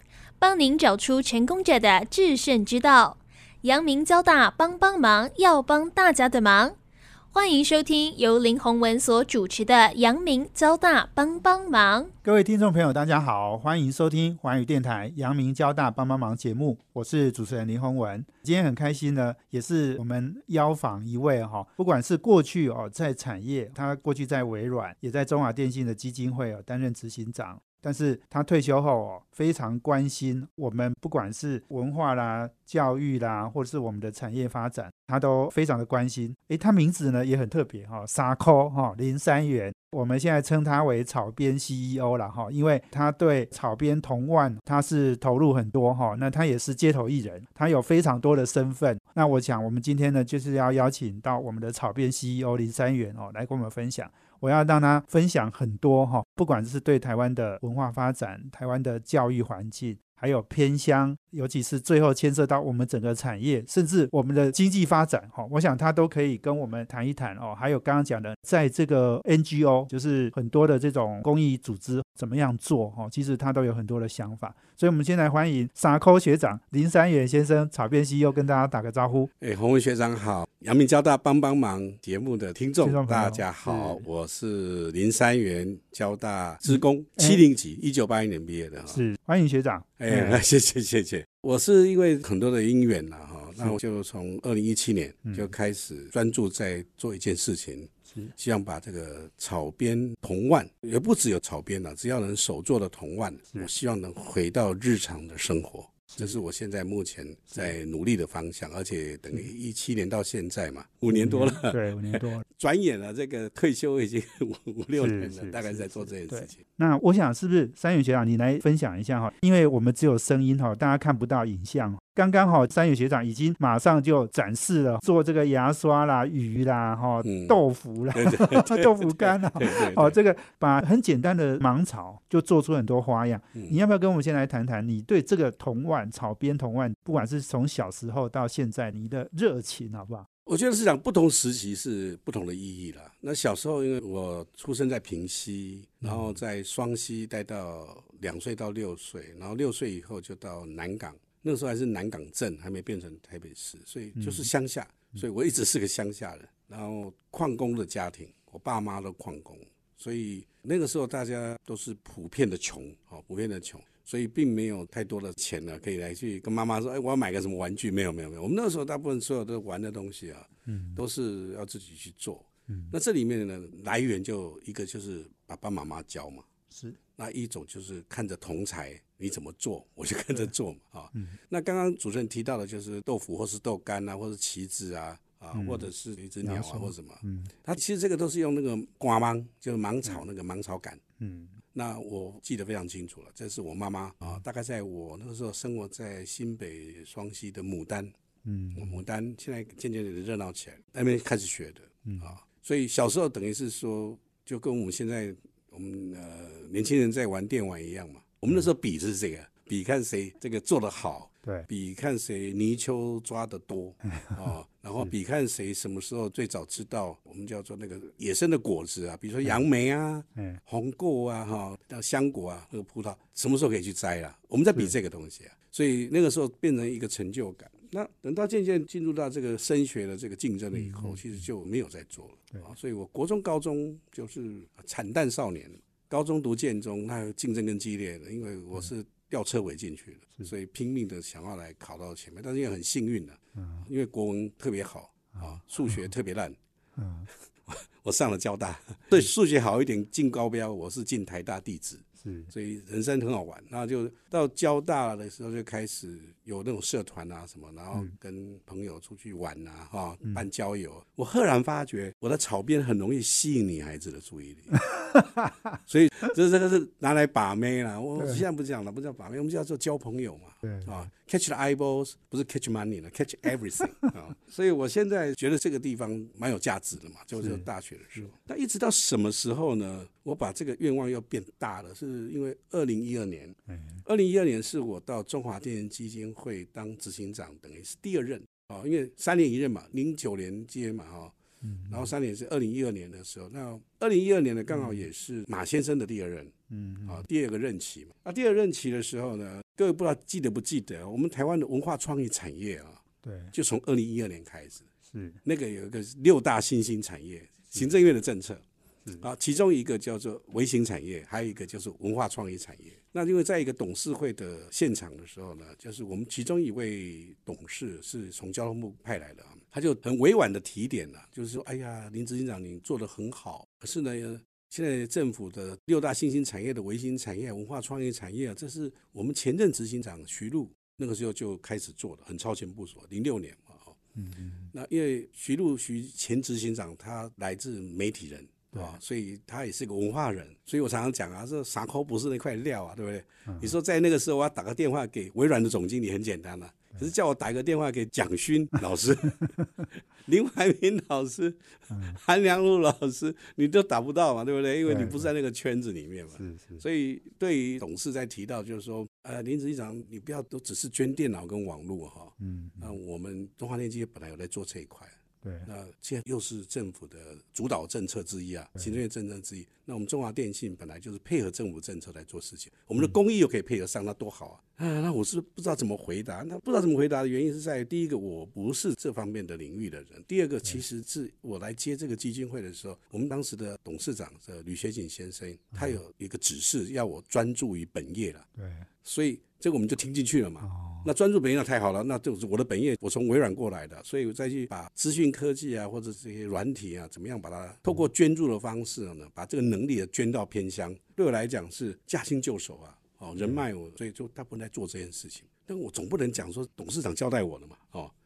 帮您找出成功者的制胜之道。阳明交大帮帮忙，要帮大家的忙。欢迎收听由林宏文所主持的《阳明交大帮帮忙》。各位听众朋友，大家好，欢迎收听环宇电台阳明交大帮帮忙节目，我是主持人林宏文。今天很开心呢，也是我们邀访一位哈、不管是过去哦在产业，他过去在微软，也在中华电信的基金会哦担任执行长。但是他退休后哦，非常关心我们不管是文化啦、教育啦，或者是我们的产业发展，他都非常的关心。诶，他名字呢也很特别哈、沙科哈、林三元，我们现在称他为草编 CEO 了哈、因为他对草编同万他是投入很多哈、那他也是街头艺人，他有非常多的身份。那我想我们今天呢就是要邀请到我们的草编 CEO 林三元哦来跟我们分享。我要让他分享很多哈、不管是对台湾的文化发展、台湾的教育环境，还有偏乡，尤其是最后牵涉到我们整个产业，甚至我们的经济发展哈、我想他都可以跟我们谈一谈哦。还有刚刚讲的，在这个 NGO，就是很多的这种公益组织怎么样做哈、其实他都有很多的想法。所以，我们先来欢迎傻抠学长林三元先生，草编西又跟大家打个招呼。哎，洪文学长好，阳明交大帮帮忙节目的听听众众朋友大家好是，我是林三元交大职工嗯七零级，一九八一年毕业的哈。是，欢迎学长。哎，嗯那 谢谢谢谢，我是因为很多的因缘了哈，那我就从二零一七年嗯就开始专注在做一件事情，是希望把这个草编铜腕，也不只有草编了，只要能手做的铜腕，是我希望能回到日常的生活。这是我现在目前在努力的方向，而且等于一七年到现在嘛，五年多了，对，五年多了。 转眼了，这个退休已经五五六年是了是，大概在做是这是件对事情。那我想是不是三元学长，你来分享一下哈？因为我们只有声音哈，大家看不到影像。刚刚好，三元学长已经马上就展示了做这个牙刷啦、鱼啦、哈、嗯豆腐啦、对 对豆腐干啦，对对，哦，对这个把很简单的芒草就做出很多花样。嗯你要不要跟我们先来谈谈你对这个铜碗草编铜碗，不管是从小时候到现在，你的热情好不好？我觉得是讲不同时期是不同的意义啦。那小时候，因为我出生在平西，然后在双溪待到两岁到六岁，然后六岁以后就到南港，那时候还是南港镇，还没变成台北市，所以就是乡下，所以我一直是个乡下人。然后矿工的家庭，我爸妈都矿工，所以那个时候大家都是普遍的穷，哦，普遍的穷。所以并没有太多的钱呢，可以来去跟妈妈说，哎，我要买个什么玩具？没有，没有，没有。我们那时候大部分所有的玩的东西啊，嗯，都是要自己去做。嗯，那这里面呢，来源就一个就是爸爸妈妈教嘛，是那一种就是看着同才你怎么做，我就跟着做嘛啊。嗯那刚刚主持人提到的就是豆腐或是豆干啊，或是旗子啊啊，或者是一只鸟嗯鸟啊什么或者什么，嗯它其实这个都是用那个瓜芒，就是芒草那个芒草杆。嗯那我记得非常清楚了，这是我妈妈啊，大概在我那个时候生活在新北双溪的牡丹，嗯牡丹现在渐渐的热闹起来，那边开始学的啊，所以小时候等于是说，就跟我们现在我们呃年轻人在玩电玩一样嘛，我们那时候比是这个，比看谁这个做得好，对比看谁泥鳅抓得多啊，然后比看谁什么时候最早知道我们叫做那个野生的果子啊，比如说杨梅啊，嗯红果啊，哈，到香果啊，那个葡萄什么时候可以去摘啦、我们在比这个东西啊，所以那个时候变成一个成就感。那等到渐渐进入到这个升学的这个竞争了以后，其实就没有再做了啊。所以我国中、高中就是惨淡少年，高中读建中，那竞争更激烈了，因为我是吊车尾进去的，所以拼命的想要来考到前面，但是也很幸运的、因为国文特别好啊，数学特别烂，嗯， 我上了交大，对数学好一点进高标，我是进台大地质，是所以人生很好玩。那就到交大的时候就开始有那种社团啊什么，然后跟朋友出去玩啊，哈、办交友。我赫然发觉我的草编很容易吸引女孩子的注意力，所以这这个是拿来把妹啦。我对现在不讲了，不叫把妹，我们叫做交朋友嘛。对啊，catch the eyeballs 不是 catch money 了，catch everything 啊。所以我现在觉得这个地方蛮有价值的嘛，就是大学的时候。那一直到什么时候呢？我把这个愿望又变大了，是因为二零一二年，二零一二年是我到中华电信基金会当执行长，等于是第二任啊、哦因为三年一任嘛，零九年接嘛哈、哦嗯然后三年是二零一二年的时候，那二零一二年呢，刚好也是马先生的第二任，嗯，啊，第二个任期嘛。那第二任期的时候呢，各位不知道记得不记得，我们台湾的文化创意产业啊，对，就从二零一二年开始，是，那个有一个六大新兴产业，行政院的政策。啊，其中一个叫做微型产业，还有一个就是文化创意产业。那因为在一个董事会的现场的时候呢，就是我们其中一位董事是从交通部派来的啊，他就很委婉的提点了、就是说，哎呀，林执行长你做的很好，可是呢，现在政府的六大新兴产业的维新产业、文化创意产业啊，这是我们前任执行长徐璐那个时候就开始做的，很超前部署，零六年嘛，哦，嗯，那因为徐璐徐前执行长他来自媒体人。啊、所以他也是个文化人，所以我常常讲啊，这傻抠不是那块料啊，对不对？嗯你说在那个时候，我要打个电话给微软的总经理很简单了、啊可是叫我打一个电话给蒋勋 老师、林怀民老师、韩良露老师，你都打不到嘛，对不对？因为你嗯对不在那个圈子里面嘛。是是，所以对于董事在提到，就是说，呃，林执行长，你不要都只是捐电脑跟网络哈、嗯，那我们中华电机本来有在做这一块，对，那现在又是政府的主导政策之一啊，行政院政策之一。那我们中华电信本来就是配合政府政策来做事情，我们的公益又可以配合上，那多好啊！啊，那我是不知道怎么回答。那不知道怎么回答的原因是在于第一个，我不是这方面的领域的人；第二个，其实是我来接这个基金会的时候，我们当时的董事长呃吕学锦先生，他有一个指示要我专注于本业了。对，所以这个我们就听进去了嘛。哦那专注本业那太好了，那就是我的本业，我从微软过来的，所以我再去把资讯科技啊，或者这些软体啊，怎么样把它透过捐助的方式呢，把这个能力捐到偏乡，对我来讲是驾轻就熟啊，哦，人脉我，所以就大部分在做这件事情。但我总不能讲说董事长交代我了嘛，哦，